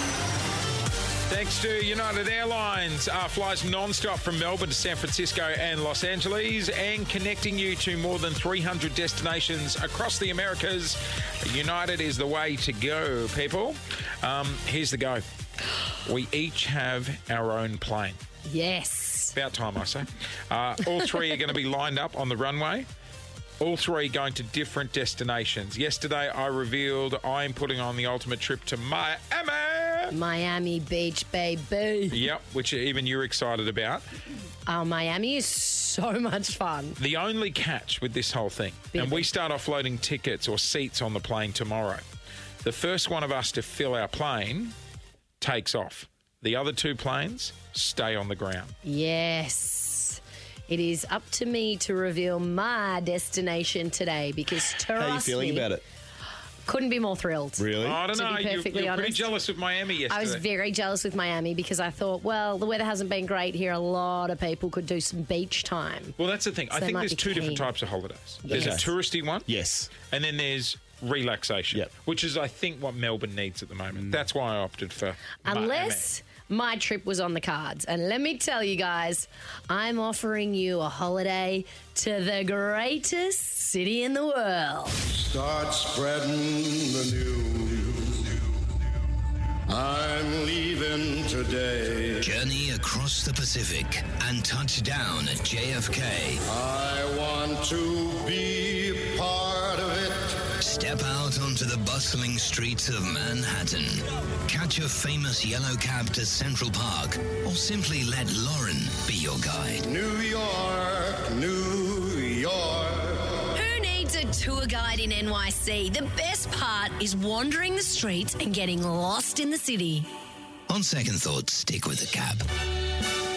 Thanks to United Airlines, uh, flies non-stop from Melbourne to San Francisco and Los Angeles, and connecting you to more than 300 destinations across the Americas. United is the way to go, people. Um, here's the go. We each have our own plane. Yes. About time, I say. Uh, all three are going to be lined up on the runway. All three going to different destinations. Yesterday, I revealed I am putting on the ultimate trip to Miami. Miami Beach, baby. Yep, which even you're excited about. Oh, Miami is so much fun. The only catch with this whole thing, Bit and of we a- start offloading tickets or seats on the plane tomorrow. The first one of us to fill our plane takes off. The other two planes stay on the ground. Yes. It is up to me to reveal my destination today because trust How are you feeling me, about it? couldn't be more thrilled. Really? I don't To be know. you- perfectly you're pretty honest, jealous of Miami yesterday. I was very jealous with Miami because I thought, well, the weather hasn't been great here. A lot of people could do some beach time. Well, that's the thing. I they think might there's be two different keen. types of holidays. There's a Yes. touristy one, Yes. and then there's relaxation, Yep. Mm. which is, I think, what Melbourne needs at the moment. That's why I opted for. Miami. Unless my trip was on the cards. And let me tell you guys, I'm offering you a holiday to the greatest city in the world. Start spreading the news. I'm leaving today. Journey across the Pacific and touch down at JFK. I want to be part of it. Step out onto the bustling streets of Manhattan. Catch a famous yellow cab to Central Park, or simply let Lauren be your guide. New York, New York. Who needs a tour guide in NYC? The best part is wandering the streets and getting lost in the city. On second thought, stick with the cab.